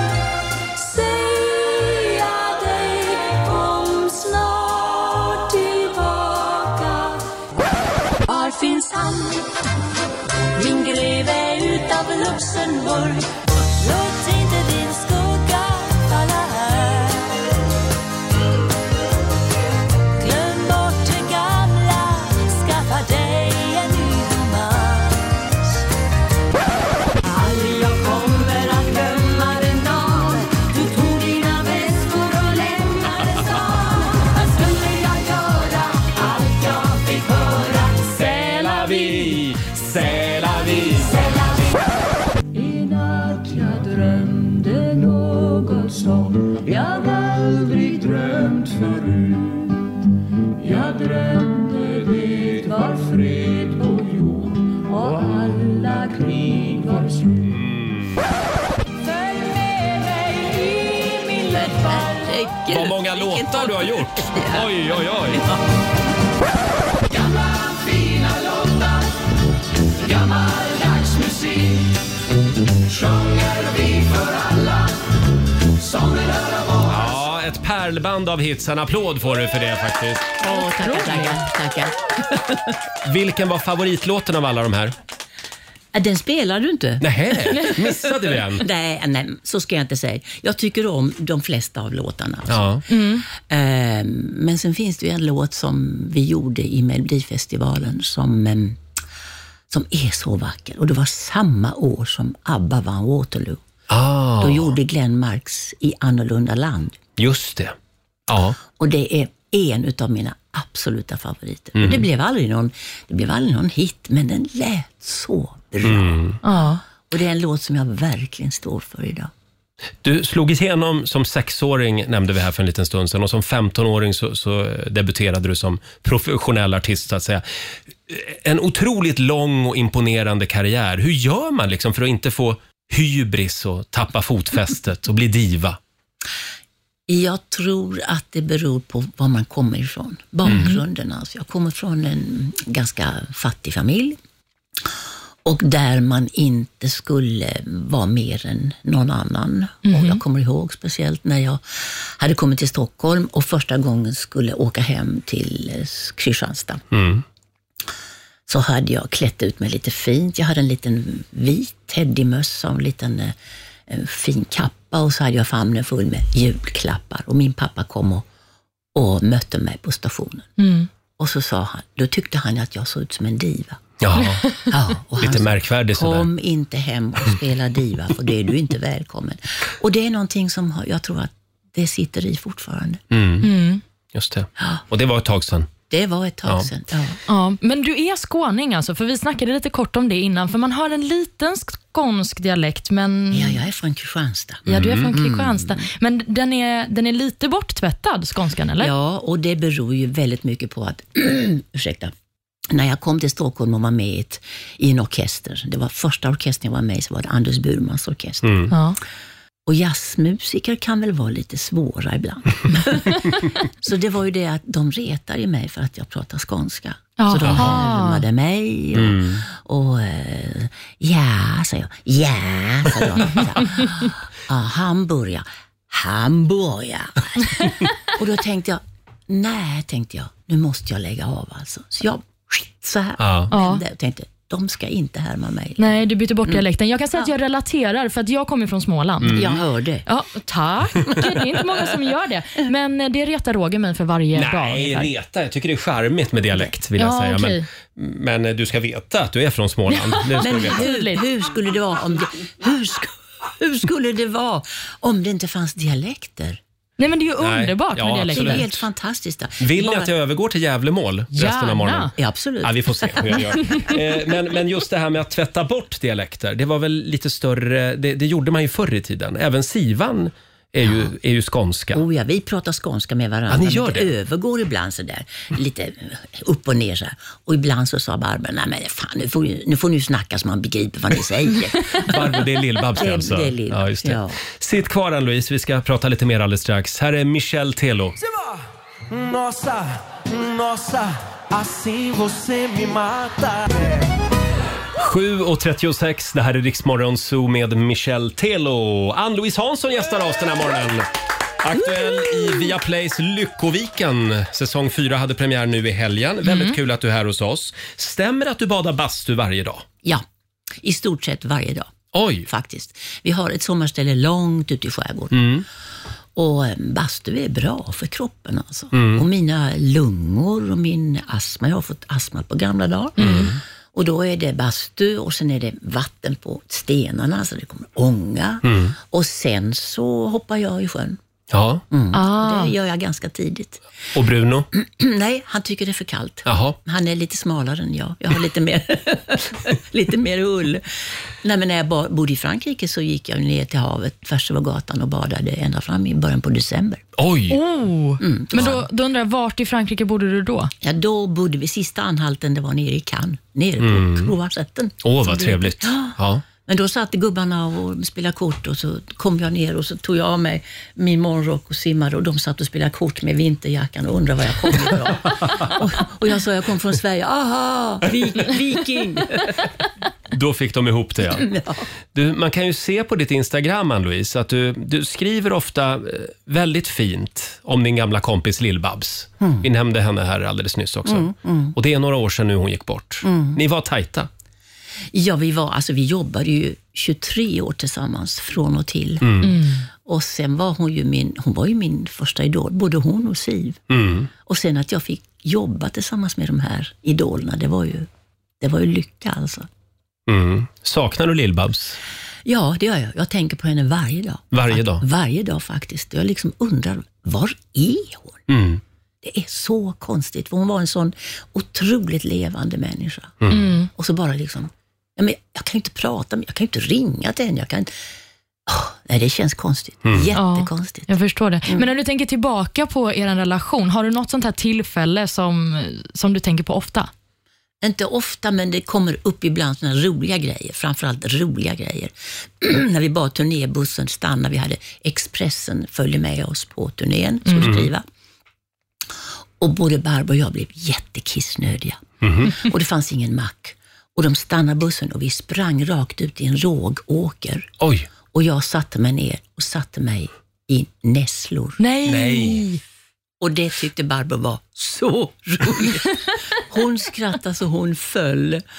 Säga dig, kom snart tillbaka Var finns han? Min greve utav Luxemburg Låt inte din skugga falla här Glöm bort det gamla, skaffa dig en ny romans. Aldrig jag kommer att glömma den dag du tog dina väskor och lämnade stan. Vad skulle jag göra? Allt jag fick höra. C'est la vie, c'est la vie. I natt jag drömde något som jag aldrig drömt förut. Jag drömde det var fred på jord och alla krig var slut. Följ med mig i min lättfall Vad många låtar du har gjort! Oj, oj, oj. Ja, ett pärlband av hits. En applåd får du för det faktiskt. Åh, tackar, tackar, tackar. Vilken var favoritlåten av alla de här? Ja, Äh, Den spelar du inte. Nej, missade vi den? Nej, nej, så ska jag inte säga. Jag tycker om de flesta av låtarna. Ja. Eh, men sen finns det ju en låt som vi gjorde i Melodifestivalen som, eh, som är så vacker. Och det var samma år som ABBA vann Waterloo. Ah, Då gjorde Glenn Marks I annorlunda land. just det. Ja. Och det är en utav mina absoluta favoriter. Och Mhm. Det, blev aldrig någon, det blev aldrig någon hit, men den lät så bra. Ja. Och det är en låt som jag verkligen står för idag. Du slog igenom som sexåring, nämnde vi här för en liten stund sedan, och som 15-åring så, så debuterade du som professionell artist, så att säga. En otroligt lång och imponerande karriär. Hur gör man liksom för att inte få hybris och tappa fotfästet och bli diva? Jag tror att det beror på var man kommer ifrån. Bakgrunden alltså. Jag kommer från en ganska fattig familj. Och där man inte skulle vara mer än någon annan. Och jag kommer ihåg speciellt när jag hade kommit till Stockholm och första gången skulle åka hem till eh, Kristianstad. Så hade jag klätt ut mig lite fint. Jag hade en liten vit teddymössa och en liten eh, en fin kappa och så hade jag famnen full med julklappar. Och min pappa kom och, och mötte mig på stationen. Och så sa han, då tyckte han att jag såg ut som en diva. Ja, Ja, och lite han sa, märkvärdig sådär. Alltså, Kom inte hem och spela diva, för då är du inte välkommen. Och det är någonting som har- jag tror att det sitter i fortfarande. Mm. Just det. Och det var ett tag sedan. Det var ett tag Ja. sedan. Ja. Ja, men du är skåning alltså, för vi snackade lite kort om det innan, för man har en liten skånsk dialekt, men ja, jag är från Kristianstad. Ja, du är från Kristianstad. Men den är, den är lite borttvättad, skånskan, eller? Ja, och det beror ju väldigt mycket på att, ursäkta, när jag kom till Stockholm och var med i ett, i en orkester, det var första orkestern jag var med i, så var det Anders Burmans orkester. Ja. Och jazzmusiker kan väl vara lite svåra ibland. så det var ju det att de retar i mig för att jag pratar skånska. Så de Jaha. härmade mig och, och eh, ja, sa jag. Ja, sa de. Ja, hamburgare. Hamburgare. och då tänkte jag, nej, tänkte jag, nu måste jag lägga av alltså. Så jag, så här, Ja. vände och tänkte, de ska inte härma mig. Nej, du byter bort dialekten. Jag kan säga att jag relaterar för att jag kommer från Småland. Jag hörde. Ja, tack. Det är inte många som gör det. Men eh, det retar Roger mig för varje dag. Nej, ungefär. reta. Jag tycker det är charmigt med dialekt vill jag Ja, säga. okej. Men, men du ska veta att du är från Småland. Det ska Men du veta. hur, Tydligt. hur skulle det vara om det, hur, sk- hur skulle det vara om det inte fanns dialekter? Nej, men det är ju Nej, underbart ja, med Det är dialekter. ju absolut. helt fantastiskt. där. Vill ni Bara- att jag övergår till Gävlemål resten Gärna. av morgonen? Ja, absolut. Ja, vi får se hur jag gör. Eh, Men, men just det här med att tvätta bort dialekter, det var väl lite större, det, det gjorde man ju förr i tiden. Även Sivan är ju, är ju skånska. Oh ja, vi pratar skånska med varandra. Ja, ni men gör det. övergår ibland sådär, lite upp och ner så här. Och ibland så sa Barbro, nej men fan, nu får, ju- nu får ni ju snacka så man begriper vad ni säger. Barbro, det är Lill-Babs Det- alltså. det är Lill-Babs, ja, just det. ja. Sitt kvar än, Louise, vi ska prata lite mer alldeles strax. Här är Michel Telo. Nossa, nossa, assim você me mata. 7.36, det här är Riksmorgon Zoo med Michel Telo. Ann-Louise Hansson gästar oss den här morgonen. Aktuell i Viaplays Lyckoviken. Säsong 4 hade premiär nu i helgen. Mm. Väldigt kul att du är här hos oss. Stämmer det att du badar bastu varje dag? ja, i stort sett varje dag. Oj! faktiskt. Vi har ett sommarställe långt ute i skärgården. Och eh, bastu är bra för kroppen alltså. Och mina lungor och min astma, jag har fått astma på gamla dagar. Och då är det bastu och sen är det vatten på stenarna så det kommer ånga. Och sen så hoppar jag i sjön. Ja. Ah. Och det gör jag ganska tidigt. Och Bruno? Nej, han tycker det är för kallt. Jaha. Han är lite smalare än jag. Jag har lite mer, lite mer ull. Nej, men när jag ba- bodde i Frankrike så gick jag ner till havet tvärs över gatan och badade ända fram i början på december. Oj! Oh. Men då, då undrar jag, vart i Frankrike bodde du då? Ja, då bodde vi, sista anhalten det var nere i Cannes, nere på Croissetten. Mm. Åh, vad trevligt. Ja. Men då satt gubbarna och spelade kort och så kom jag ner och så tog jag av mig min morgonrock och simmade och de satt och spelade kort med vinterjackan och undrade var jag kom ifrån. och, och jag sa jag kom från Sverige. Aha, vik- viking! Då fick de ihop det, ja. Du, man kan ju se på ditt Instagram, Ann-Louise, att du, du skriver ofta eh, väldigt fint om din gamla kompis Lill-Babs. Vi nämnde henne här alldeles nyss också. Och det är några år sedan nu hon gick bort. Ni var tajta. Ja, vi, var, alltså, vi jobbade ju 23 år tillsammans från och till. Mm. Och sen var hon ju min, hon var ju min första idol, både hon och Siv. Mm. Och sen att jag fick jobba tillsammans med de här idolerna, det var ju, det var ju lycka alltså. Mm. Saknar du Lill-Babs? Ja, det gör jag. Jag tänker på henne varje dag. Varje dag? Varje dag faktiskt. Jag liksom undrar, var är hon? Mm. Det är så konstigt, för hon var en sån otroligt levande människa. Mm. Och så bara liksom, ja, men jag kan ju inte prata, med- jag kan ju inte ringa till henne. Jag kan inte, Åh, nej, det känns konstigt. Jättekonstigt. Jag förstår det. Men när du tänker tillbaka på er relation, har du något sånt här tillfälle som, som du tänker på ofta? Inte ofta, men det kommer upp ibland såna här roliga grejer. Framförallt roliga grejer. När vi bad turnébussen stanna, vi hade Expressen följde med oss på turnén, skulle skriva. Och både Barbro och jag blev jättekissnödiga. Och det fanns ingen mack. Och de stannade bussen och vi sprang rakt ut i en rågåker. Oj! Och jag satte mig ner och satte mig i nässlor. Nej. Nej. Och det tyckte Barbro var så roligt. Hon skrattade så hon föll.